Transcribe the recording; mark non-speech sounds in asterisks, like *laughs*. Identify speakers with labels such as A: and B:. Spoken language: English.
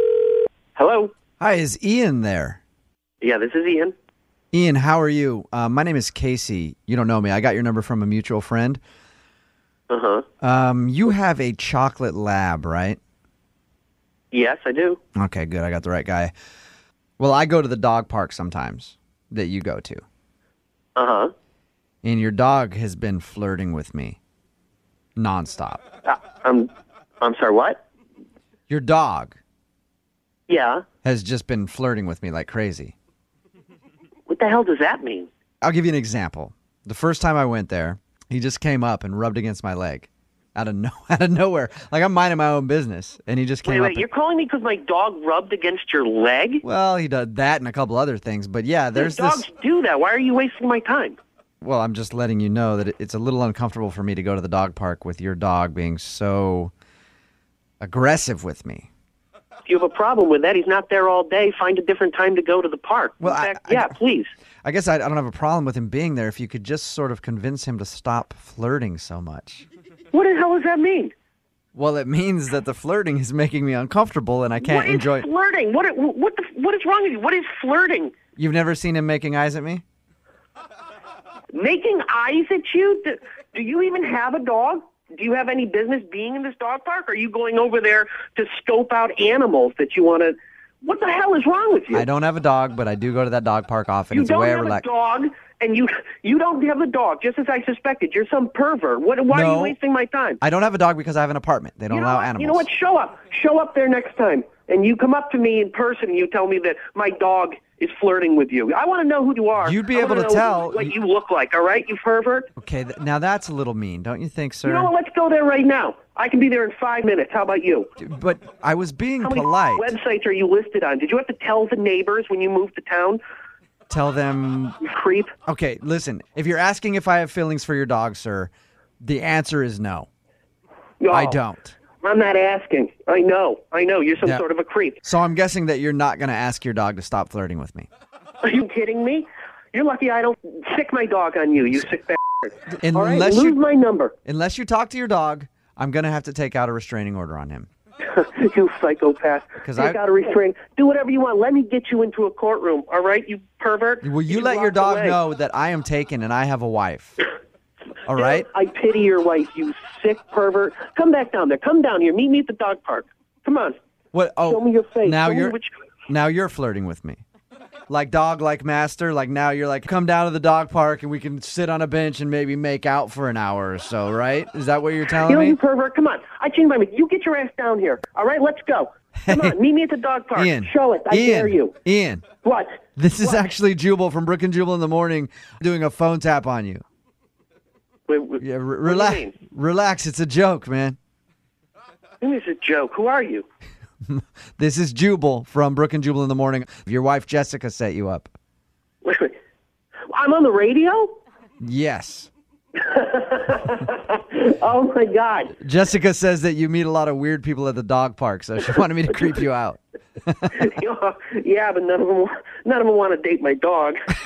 A: Hello.
B: Hi, is Ian there?
A: Yeah, this is Ian.
B: Ian, how are you? Uh, my name is Casey. You don't know me. I got your number from a mutual friend.
A: Uh huh.
B: Um, you have a chocolate lab, right?
A: Yes, I do.
B: Okay, good. I got the right guy. Well, I go to the dog park sometimes that you go to,
A: Uh huh.
B: and your dog has been flirting with me nonstop.
A: I'm. Uh, um, I'm sorry. What?
B: Your dog
A: Yeah.
B: has just been flirting with me like crazy.
A: What the hell does that mean?
B: I'll give you an example. The first time I went there, he just came up and rubbed against my leg out of no *laughs* out of nowhere. Like I'm minding my own business, and he just came
A: Wait,
B: up.
A: wait.
B: and-
A: You're calling me because my dog rubbed against your leg?
B: Well, he did that and a couple other things, but yeah, there's
A: dogs
B: this.
A: do that. Why are you wasting my time?
B: Well, I'm just letting you know that it- it's a little uncomfortable for me to go to the dog park with your dog being so aggressive with me.
A: If you have a problem with that, he's not there all day. Find a different time to go to the park.
B: Well,
A: In
B: I-
A: fact,
B: I-
A: yeah, please.
B: I guess I, I don't have a problem with him being there if you could just sort of convince him to stop flirting so much.
A: What the hell does that mean?
B: Well, it means that the flirting is making me uncomfortable and I can't
A: What is
B: enjoy.
A: flirting? What? What? The, what is wrong with you? What is flirting?
B: You've never seen him making eyes at me?
A: Making eyes at you? Do, do you even have a dog? Do you have any business being in this dog park? Are you going over there to scope out animals that you want to? What the hell is wrong with you?
B: I don't have a dog, but I do go to that dog park often.
A: you
B: it's a
A: don't
B: way I
A: have
B: relax.
A: a dog, and you you don't have a dog. Just as I suspected, you're some pervert. What? Why are
B: No.
A: you wasting my time?
B: I don't have a dog because I have an apartment. They don't
A: you know
B: allow
A: what?
B: animals.
A: You know what? Show up. Show up there next time, and you come up to me in person. and You tell me that my dog is flirting with you. I want to know who you are.
B: You'd be
A: I
B: able
A: wanna
B: to
A: know
B: tell-
A: what you look like. All right, you pervert.
B: Okay, th- now that's a little mean, don't you think, sir?
A: You know what? Let's go there right now. I can be there in five minutes. How about you?
B: But I was being
A: How many
B: polite.
A: websites are you listed on? Did you have to tell the neighbors when you moved to town?
B: Tell them,
A: You creep.
B: okay, listen, if you're asking if I have feelings for your dog, sir, the answer is no.
A: No,
B: I don't.
A: I'm not asking. I know. I know. You're some
B: Yeah.
A: sort of a creep.
B: So I'm guessing that you're not going to ask your dog to stop flirting with me.
A: Are you kidding me? You're lucky I don't sick my dog on you. You sick bastard. All right,
B: Unless
A: lose
B: you
A: my number. *laughs*
B: unless you talk to your dog, I'm going to have to take out a restraining order on him.
A: you psychopath. Take
B: I-
A: out a restraint. Do whatever you want. Let me get you into a courtroom. All right, you pervert.
B: Will you,
A: You
B: let your
A: walked
B: dog
A: away.
B: know that I am taken and I have
A: *laughs*
B: a wife? All right?
A: I pity your wife, you sick pervert. Come back down there. Come down here. Meet me at the dog park. Come on.
B: What oh,
A: Show me your face.
B: Now
A: Show me
B: you're
A: which-
B: Now you're flirting with me. Like dog, like master. Like now you're like, come down to the dog park and we can sit on a bench and maybe make out for an hour or so, right? Is that what you're telling
A: You know,
B: me?
A: you pervert. Come on. I changed my mind. You get your ass down here. All right, let's go. Come
B: *laughs*
A: on. Meet me at the dog park.
B: Ian.
A: Show it. I
B: Ian,
A: dare you.
B: Ian,
A: What?
B: this is actually Jubal from Brook and Jubal in the morning doing a phone tap on you.
A: Wait, wait,
B: Yeah,
A: what
B: r-
A: do you
B: relax.
A: mean?
B: Relax. It's a joke, man.
A: This is a joke. Who are you? *laughs*
B: This is Jubal from Brook and Jubal in the morning. Your wife Jessica set you up.
A: Wait, wait. I'm on the radio?
B: Yes.
A: Oh, my God. *laughs*
B: Jessica says that you meet a lot of weird people at the dog park, so she wanted me to creep you out.
A: *laughs* yeah, but none of them, none of them want to date my dog.